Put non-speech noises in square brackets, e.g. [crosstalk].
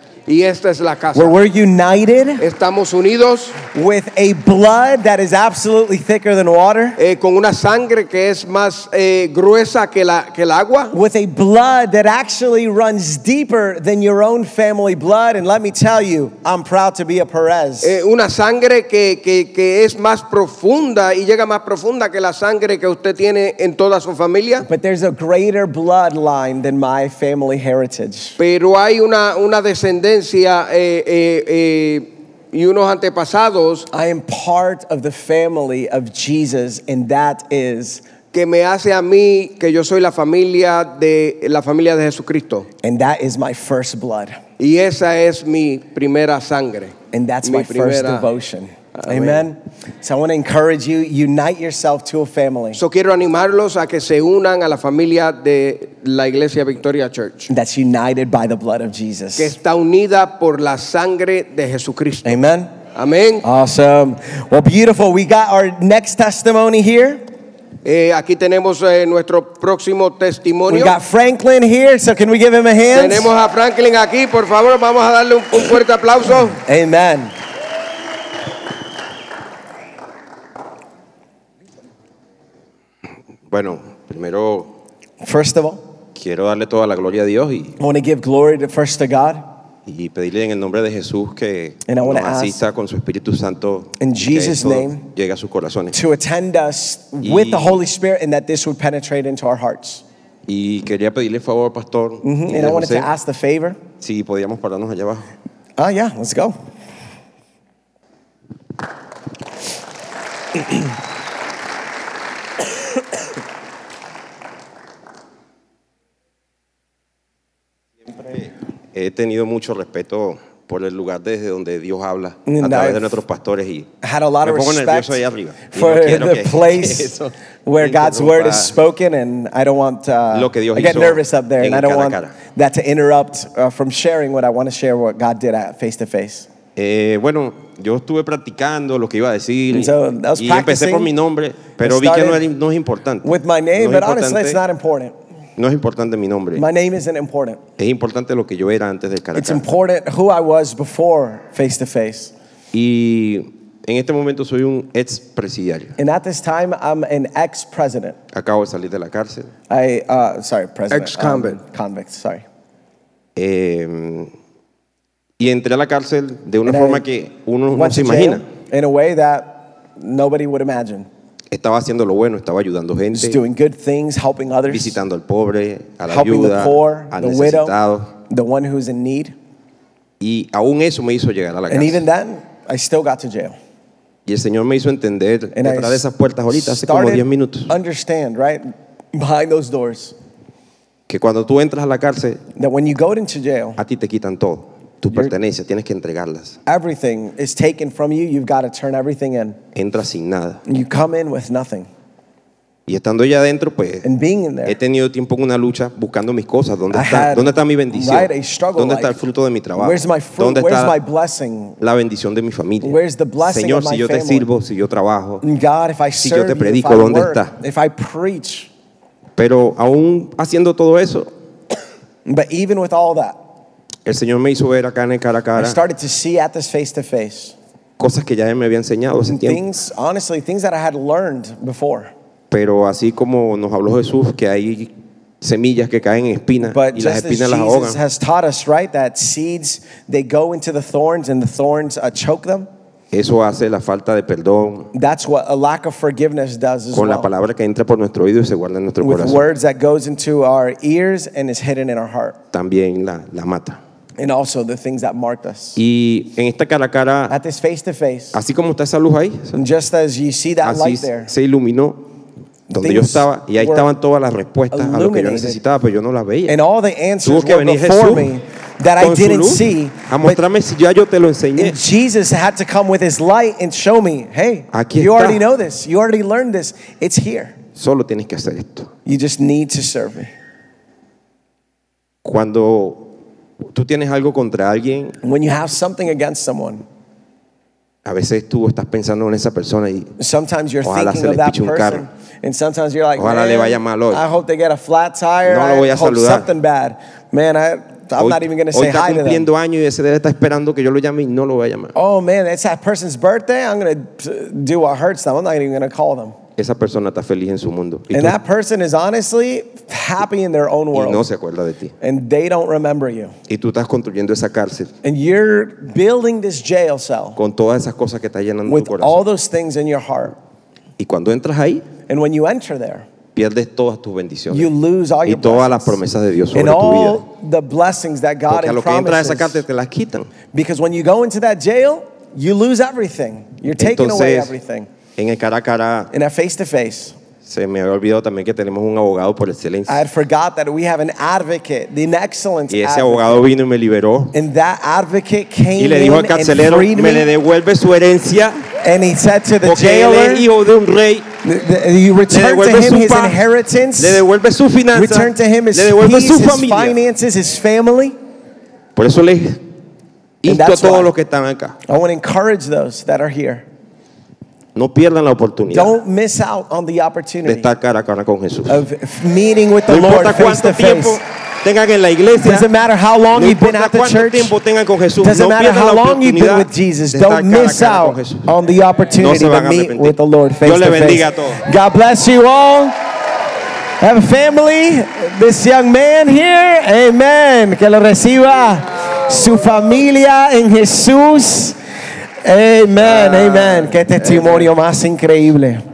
y esta es la casa. where we're united Estamos unidos with a blood that is absolutely thicker than water, eh, con una sangre que es más eh, gruesa que, la, que el agua. with a blood that actually runs deeper than your own family blood. And let me tell you, I'm proud to be a Perez. Eh, una sangre que, que- que es más profunda y llega más profunda que la sangre que usted tiene en toda su familia. But there's a greater bloodline than my family heritage. Pero hay una, una descendencia eh, eh, eh, y unos antepasados I am part of the family of Jesus, and that is, que me hace a mí que yo soy la familia de la familia de Jesucristo. and that is my first blood, Y esa es mi primera sangre. and that's mi my first devotion. Amen. So I want to encourage you: unite yourself to a family So, quiero animarlos a que se unan a la familia de la iglesia Victoria Church, that's united by the blood of que Jesus. está unida por la sangre de Jesucristo. Amen. Amén. Awesome. Well, beautiful. We got our next testimony here. Eh, aquí tenemos eh, nuestro próximo We testimonio. got Franklin here, so can we give him a hand? Tenemos a Franklin aquí, por favor, vamos a darle un, un fuerte aplauso. Amen. Bueno, primero First of all, quiero darle toda la gloria a Dios y, I want to give glory to first to God. y pedirle en el nombre de Jesús que And I nos wanna ask asista con su Espíritu Santo in que Jesus' esto name llegue a sus corazones. to attend us with the Holy Spirit and that this would penetrate into our hearts. Y quería pedirle favor, pastor, Mhm. y And I a wanted José, to ask the favor. si podíamos pararnos allá abajo. Oh, yeah, let's go. He tenido mucho respeto por el lugar desde donde Dios habla And a través I've de nuestros pastores y I had a lot me of pongo respect nervioso allá arriba. Y no for quiero [laughs] the que- que place eso where God's word interrumpa is spoken, and I don't want. Uh, lo que Dios I get hizo nervous up there, en and I don't cada want cara. that to interrupt uh, from sharing what I want to share, what God did at face to face. Eh, bueno, yo estuve practicando lo que iba a decir So, I was y empecé por practicing. mi nombre, I pero vi que no, started era- no es importante. With my name, no, es but honestly, importante- it's not important. no es importante mi nombre. My name isn't important. es importante lo que yo era antes del It's carácter. important who I was before face to face. Y en este momento soy un ex presidiario. And at this time, I'm an ex president. Acabo de salir de la cárcel. I, uh, sorry, president. Ex-convict. Um, convict, sorry. Eh, y entré a la cárcel de una And I forma que uno no went se to jail imagina. In a way that nobody would imagine. Estaba haciendo lo bueno, estaba ayudando gente, Just doing good things, helping others, visitando al pobre, a la helping the viuda, poor, al the widow, necesitado. the one who's in need. Y aún eso me hizo llegar a la And cárcel. even then, I still got to jail. Y el Señor me hizo entender And I detrás de esas puertas ahorita, hace como started 10 minutos, Understand, right? Behind those doors, que cuando tú entras a la cárcel, that when you go into jail, a ti te quitan todo, tus You're- pertenencias, tienes que entregarlas. everything is taken from you. You've got to turn everything in. Entras sin nada. You come in with nothing. Y estando ya adentro, pues and being in he there. tenido tiempo en una lucha buscando mis cosas. ¿Dónde, I está, had, ¿dónde está mi bendición? right, a struggle, ¿Dónde está like, el fruto de mi trabajo? Where's my fruit? ¿Dónde Where's está my blessing? la bendición de mi familia? Where's the blessing Señor, of si my yo te family? Mm. sirvo, si yo trabajo. And God, if I Si yo serve te you, if predico, I ¿dónde work, está? if I preach, Pero aún haciendo todo eso, but even with all that, el Señor me hizo ver acá en el cara a I cara started to see at this face to face cosas que ya Él me había enseñado hace some tiempo. things, honestly, things that I had learned before. Pero así como nos habló Jesús, que hay semillas que caen en espinas But y las just as espinas Jesus las ahogan. has taught us, right, that seeds they go into the thorns and the thorns uh, choke them. Eso hace la falta de perdón That's what a lack of forgiveness does as con la well. palabra que entra por nuestro oído y se guarda en nuestro With corazón. words that goes into our ears and is hidden in our heart, También la, la mata. and also the things that marked us. Y en esta cara a cara, At this face to face, así como está esa luz ahí, o sea, and just as you see that así light there, se iluminó donde yo Things estaba y ahí were estaban todas las respuestas a lo que yo illuminated. necesitaba, pero yo no las veía. and all the answers Tuvo que were venir before Jesús me that I con su didn't luz see. a but mostrarme si ya yo te lo enseñé. And Jesus had to come with his light and show me, hey, Aquí you está. already know this. You already learned this. It's here. Solo tienes que hacer esto. You just need to serve me. Cuando tú tienes algo contra alguien, When you have something against someone, a veces tú estás pensando en esa persona y sometimes you're Ojalá se thinking le of that piche un person. carro. And sometimes you're like, Ojalá le "Man, vaya mal hoy. I hope they get a flat tire. No lo I voy a hope saludar." something bad. Man, I, I'm hoy, not even going to hoy say está hi to them. cumpliendo años y ese debe estar esperando que yo lo llame y no lo voy a llamar. Oh man, it's that person's birthday. I'm going to do what hurts them. I'm not even going to call them. Esa persona está feliz en su mundo y, And tú- that person is honestly happy in their own y world. no se acuerda de ti. And they don't remember you. Y tú estás construyendo esa cárcel And you're building this jail cell con todas esas cosas que están llenando tu with corazón. all those things in your heart. Y cuando entras ahí, And when you enter there, pierdes todas tus bendiciones you lose all y your todas las blessings. promesas de Dios sobre And tu vida. all the blessings that God Porque a had lo que entras a esa cárcel promised. te las quitan. Because when you go into that jail, you lose everything. You're taking away Entonces, everything. en el cara a cara, And at face to face, se me había olvidado también que tenemos un abogado por excelencia. I had forgot that we have an advocate, the excellence Y ese advocate. abogado vino y me liberó. And that advocate Y came le dijo al in and carcelero, freed me le me. devuelve su herencia And he said to the porque él jailer, es hijo de un rey. th- th- you Le return to devuelve him su his paz, inheritance. le devuelve su finanza, Return to him his le devuelve peace, su his familia. finances, his family. Por eso les insto a that's todos why- los que están acá, I want to encourage those that are here. no pierdan la oportunidad Don't miss out on the de opportunity estar cara a cara con Jesús. No of meeting with the Lord importa face cuánto to tiempo face. tengan en la iglesia, Doesn't matter how long no you've been importa at the cuánto church. tiempo tengan con Jesús, Doesn't no matter pierdan la how long you've been oportunidad with Jesus. de estar Don't cara a miss cara con out Jesús. on the No opportunity se van to a meet arrepentir. with the Lord face Dios le to bendiga a face. todos. God bless you all. Have a family. This young man here, amen. Que lo reciba su familia en Jesús. Ah, Amen, amen. Qué testimonio más increíble.